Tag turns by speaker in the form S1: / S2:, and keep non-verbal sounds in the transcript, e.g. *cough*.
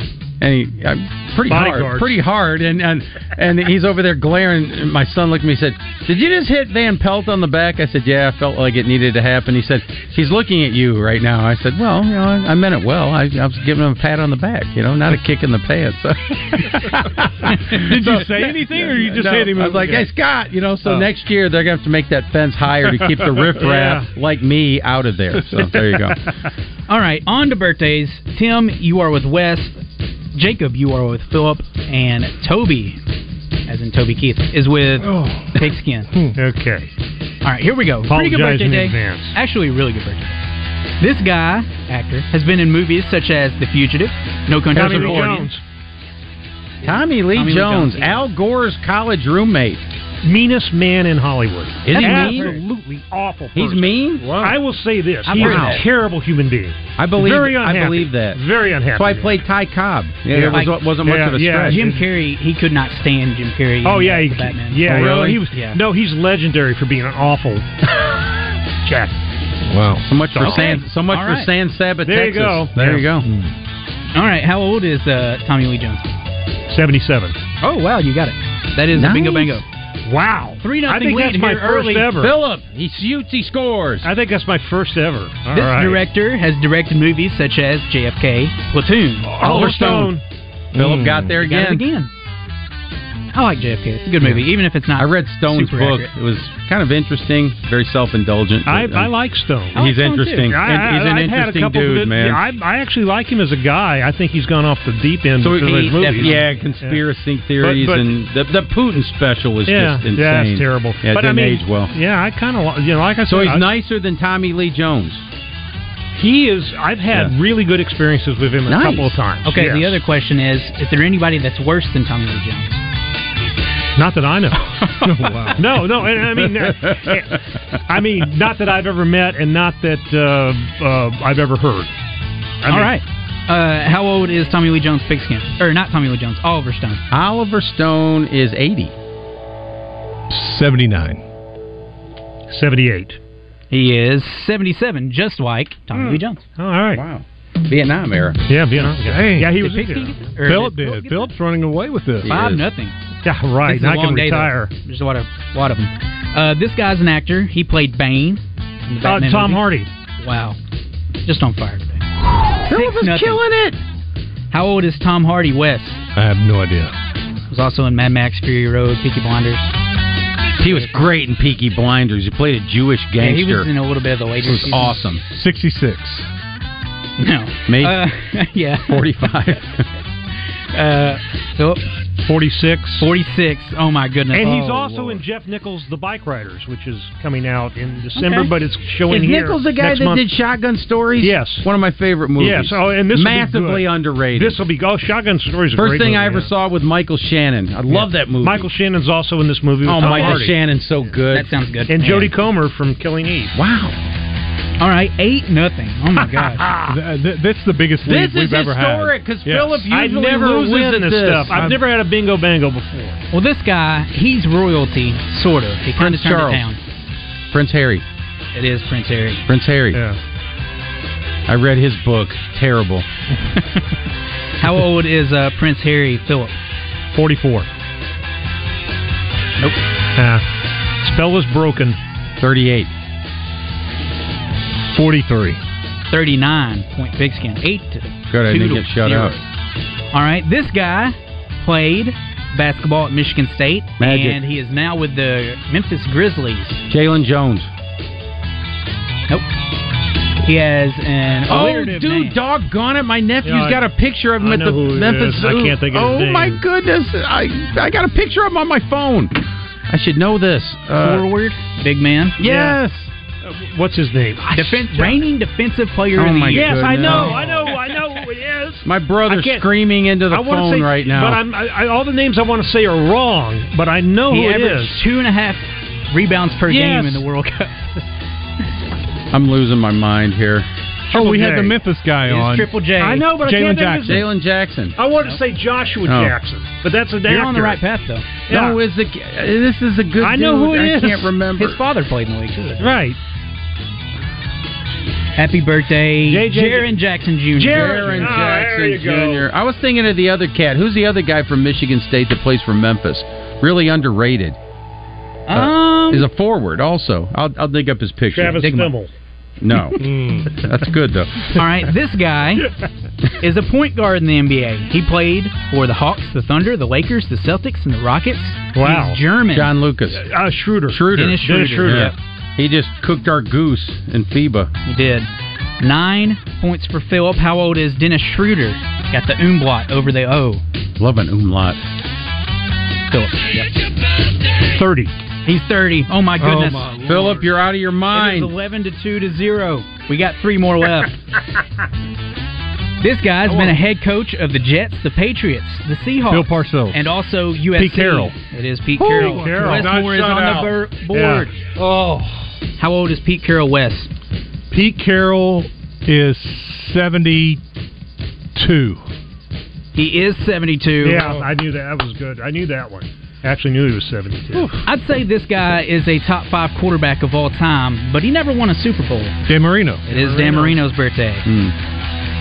S1: and he i pretty hard,
S2: Bodyguards.
S1: pretty hard, and and and he's over there glaring. And my son looked at me and said, "Did you just hit Van Pelt on the back?" I said, "Yeah, I felt like it needed to happen." He said, "She's looking at you right now." I said, "Well, you know, I, I meant it well. I, I was giving him a pat on the back, you know, not a kick in the pants."
S3: *laughs*
S1: *laughs*
S3: Did you say
S4: *laughs*
S3: anything, or you just
S1: No,
S3: hit him?
S1: I was like, "Hey, Scott," you know. So
S3: Oh.
S1: next year they're going to have to make that fence higher to keep the riffraff like me out of there. So there you go.
S4: All right, on to birthdays. Tim, you are with Wes. Jacob, you are with Philip, and Toby, as in Toby Keith, is with Pigskin.
S5: Oh. *laughs* okay.
S4: All right, here we go. Pretty good
S5: Apologize
S4: birthday
S5: in
S4: day.
S5: advance.
S4: Actually, really good birthday. day. This guy, actor, has been in movies such as The Fugitive, No Country
S1: Tommy
S4: for
S1: Lee
S4: Old Men.
S1: Jones. Tommy Lee
S4: Tommy Lee
S1: Jones,
S4: Jones.
S1: Al Gore's college roommate,
S5: meanest man in Hollywood.
S1: Is he mean?
S5: absolutely awful.
S1: He's
S5: person.
S1: mean?
S5: I will say this:
S1: I've
S5: he's
S1: heard
S5: a
S1: that.
S5: terrible human being.
S1: I believe.
S5: Very
S1: I
S5: unhappy.
S1: believe that.
S5: Very unhappy.
S1: That's why I played Ty Cobb. Yeah, it was, wasn't much of a
S5: yeah,
S1: stretch.
S4: Jim Carrey, he could not stand Jim Carrey.
S5: Oh
S4: in,
S5: yeah,
S4: uh,
S5: he,
S4: the Batman.
S5: yeah, yeah, he was.
S4: Yeah.
S5: No, he's legendary for being an awful chap.
S1: Wow. So much for
S4: Okay.
S1: San. So much
S4: All
S1: for
S4: right.
S1: San Saba,
S4: There you
S1: Texas.
S4: go.
S1: There
S4: Yeah.
S1: you go.
S4: *laughs* All right, how old is uh, Tommy Lee Jones? Mm.
S5: Seventy-seven.
S4: Oh wow, you got it. That is a bingo bango.
S5: Wow,
S4: Three
S5: I
S4: nothing
S5: think
S4: lead
S5: that's my
S4: here
S5: first
S4: early.
S5: ever.
S1: Philip, he shoots, he scores.
S5: I think that's my first ever. All
S4: this
S5: right.
S4: director has directed movies such as JFK, Platoon,
S5: Oliver Stone. Hmm.
S1: Philip got there
S4: Hmm. Got it
S1: again.
S4: again. I like JFK. It's a good movie, even if it's not.
S1: I read Stone's
S4: super
S1: book.
S4: accurate.
S1: It was kind of interesting, very self-indulgent.
S5: I,
S1: but,
S5: I
S1: um,
S5: like Stone.
S1: I like
S4: Oh,
S1: He's Stone, too. interesting.
S5: I,
S1: And
S5: I- I've
S1: he's an
S5: had a
S1: interesting
S5: couple
S1: dude,
S5: good,
S1: man.
S5: yeah, I, I actually like him as a guy. I think he's gone off the deep end.
S1: So
S5: because of
S1: he,
S5: his movies.
S1: yeah, conspiracy theories
S5: But- but-
S1: and the, the Putin special was
S5: yeah,
S1: just insane.
S5: yeah, it's terrible.
S1: Yeah, it
S5: but I
S1: didn't
S5: mean,
S1: age well.
S5: Yeah, I kind of you know, like I
S1: So
S5: said, I-
S1: he's nicer than Tommy Lee Jones.
S5: He is. I've had *laughs* really good experiences with him a
S1: Nice.
S5: couple of times. yes.
S4: Okay, the other question is: Is there anybody that's worse than Tommy Lee Jones?
S5: Not that I
S4: *laughs*
S5: know. *laughs*
S1: Oh,
S5: No, no, and I
S1: *laughs*
S5: mean, uh, I mean, not that I've ever met, and not that uh, uh, I've ever heard. I
S4: All
S5: mean-
S4: right. Uh, how old is Tommy Lee Jones Pigskin? Or not Tommy Lee Jones, Oliver Stone.
S1: Oliver Stone is eighty.
S3: Seventy-nine.
S5: 78.
S4: He is 77, just like
S1: Hmm.
S4: Tommy Lee Jones.
S5: Oh, all right.
S1: Wow. Vietnam era.
S5: Yeah, Vietnam.
S3: Dang.
S5: Yeah, he was.
S4: Did Pigskin get there? Or
S3: Philip
S4: Philip
S3: did. Philip's running away with this.
S4: Five nothing.
S5: Yeah, right.
S4: This is a
S5: Now I can
S4: long day, though.
S5: retire.
S4: There's a lot of, lot of them. Uh, this guy's an actor. He played Bane. in the
S5: Uh,
S4: Batman
S5: Tom
S4: movie.
S5: Hardy.
S4: Wow. Just on fire today.
S1: Philip is
S4: nothing.
S1: killing it.
S4: How old is Tom Hardy West?
S3: I have no idea.
S4: was also in Mad Max, Fury Road, Peaky Blinders.
S1: He was great in Peaky Blinders. He played a Jewish
S4: Yeah, he
S1: gangster.
S4: was in a little bit of the later
S1: it was
S4: season.
S1: awesome.
S3: Sixty-six.
S4: No. *laughs*
S1: Me?
S4: Uh, yeah. *laughs*
S1: Forty-five.
S4: Uh, Philip?
S5: 46.
S4: 46. Oh, my goodness.
S5: And he's
S4: Oh,
S5: also
S4: Lord.
S5: in Jeff Nichols' The Bike Riders, which is coming out in December,
S4: Okay.
S5: but it's showing
S1: is
S5: here.
S1: Nichols the guy
S5: next
S1: that
S5: month.
S1: did Shotgun Stories?
S5: Yes.
S1: One of my favorite movies.
S5: Yes. Oh, and this will be
S1: massively
S5: good.
S1: underrated.
S5: This will be oh, Shotgun Stories. a
S1: First
S5: great
S1: thing
S5: movie,
S1: I ever
S5: yeah.
S1: saw with Michael Shannon. I love that movie.
S5: Michael Shannon's also in this movie. With
S1: oh,
S5: Tom
S1: Michael
S5: Hardy.
S1: Shannon's so good.
S4: That sounds good.
S5: and Jodie Comer from Killing Eve.
S1: Wow.
S4: All right. Eight nothing. Oh, my God.
S5: *laughs* uh,
S3: Th- th- that's the biggest lead
S1: This
S3: we've
S1: is
S3: ever had.
S1: historic because
S3: Yes.
S1: Philip
S5: I
S1: usually
S5: never
S1: loses
S5: win this, stuff. I've
S3: I'm-
S5: never had a bingo bango before.
S4: well, this guy, he's royalty, sort of. He kind of turned
S1: Prince Charles.
S4: it down.
S1: Prince Harry.
S4: It is Prince Harry.
S1: Prince Harry.
S5: Yeah.
S1: I read his book. Terrible.
S4: How old is uh, Prince Harry Philip?
S5: 44.
S4: Nope.
S5: Ah. spell was broken.
S1: 38.
S3: Forty-three.
S4: 39 point pigskin. 8 to
S1: Good. I
S4: two
S1: didn't
S4: to
S1: get shut
S4: zero.
S1: out.
S4: All right, this guy played basketball at Michigan State,
S1: Magic.
S4: and he is now with the Memphis Grizzlies.
S1: Jalen Jones.
S4: He has an
S1: Oh,
S4: alliterative
S1: dude,
S4: name.
S1: doggone it! My nephew's
S4: Yeah, I-
S1: got a picture of him
S4: I
S1: at
S4: know
S1: the
S4: who it
S1: Memphis.
S4: is. I can't think of his
S1: oh
S4: name.
S1: my goodness! I I got a picture of him on my phone. I should know this. Uh,
S4: Forward, big man.
S1: Yes.
S5: What's his name?
S4: Defen- reigning defensive player
S1: Oh
S4: of the
S1: my
S4: year.
S1: Yes, I goodness. know, I
S5: know, I know. Yes.
S1: My brother's
S5: can't-
S1: screaming into the
S5: I wanna
S1: phone
S5: say-
S1: right now.
S5: But I'm, I, I, all the names I want to say are wrong, but I know
S4: He
S5: who it
S4: averaged
S5: is.
S4: two and a half rebounds per
S5: Yes.
S4: game in the World Cup.
S1: I'm losing my mind here.
S3: oh, we had
S5: J.
S3: the Memphis guy
S4: It's
S3: on.
S4: Triple J.
S5: I know, but I
S3: Jalen
S5: can't think of his
S3: Jackson.
S5: name.
S1: Jalen Jackson.
S5: I wanted to say Joshua
S1: Oh.
S5: Jackson, but that's an
S4: You're
S5: actor.
S4: on the right path, though.
S5: Yeah.
S1: No, is the this is a good.
S5: I know
S1: dude.
S5: who it
S1: I
S5: is.
S1: can't remember.
S4: His father played in the league. Too.
S5: Right.
S4: Happy birthday,
S5: JJ.
S4: Jaron Jackson Jr.
S5: Jaron.
S1: Aaron
S5: Ah, there you
S1: Jackson
S5: go.
S1: Jr. I was thinking of the other cat. Who's the other guy from Michigan State that plays for Memphis? Really underrated.
S4: Um,
S1: Is a forward also. I'll, I'll dig up his picture.
S5: Travis
S1: Dig him up.
S5: Fimmel.
S1: No, that's good though.
S4: all right, this guy is a point guard in the NBA. He played for the Hawks, the Thunder, the Lakers, the Celtics, and the Rockets.
S5: Wow.
S4: He's German.
S1: John Lucas.
S5: Uh, Schroeder.
S1: Schroeder.
S4: Dennis Schroeder.
S1: Yeah. He just cooked our goose in FIBA.
S4: He did. Nine points for Philip. How old is Dennis Schroeder? Got the umlaut over the O.
S1: Love an umlaut.
S4: Philip.
S5: 30.
S4: He's 30. Oh my goodness.
S1: Philip, you're out of your
S4: It is
S1: mind.
S4: 11 to 2 to 0. We got three more left. this guy's been a head coach of the Jets, the Patriots, the Seahawks,
S3: Bill Parcells.
S4: and also USC.
S3: Pete Carroll.
S4: It is Pete Carroll.
S3: Pete Carroll. Nice
S4: Westmore is
S3: shout
S4: on
S3: out.
S4: the bur- board.
S3: Oh.
S4: How old is Pete Carroll West?
S3: Pete Carroll is 72.
S4: He is 72.
S5: Yeah,
S1: Oh.
S5: I knew that. That was good. I knew that one. Actually knew he was 72.
S4: I'd say this guy is a top five quarterback of all time, but he never won a Super Bowl.
S3: Dan Marino.
S4: It is Dan Marino's birthday.
S1: Hmm.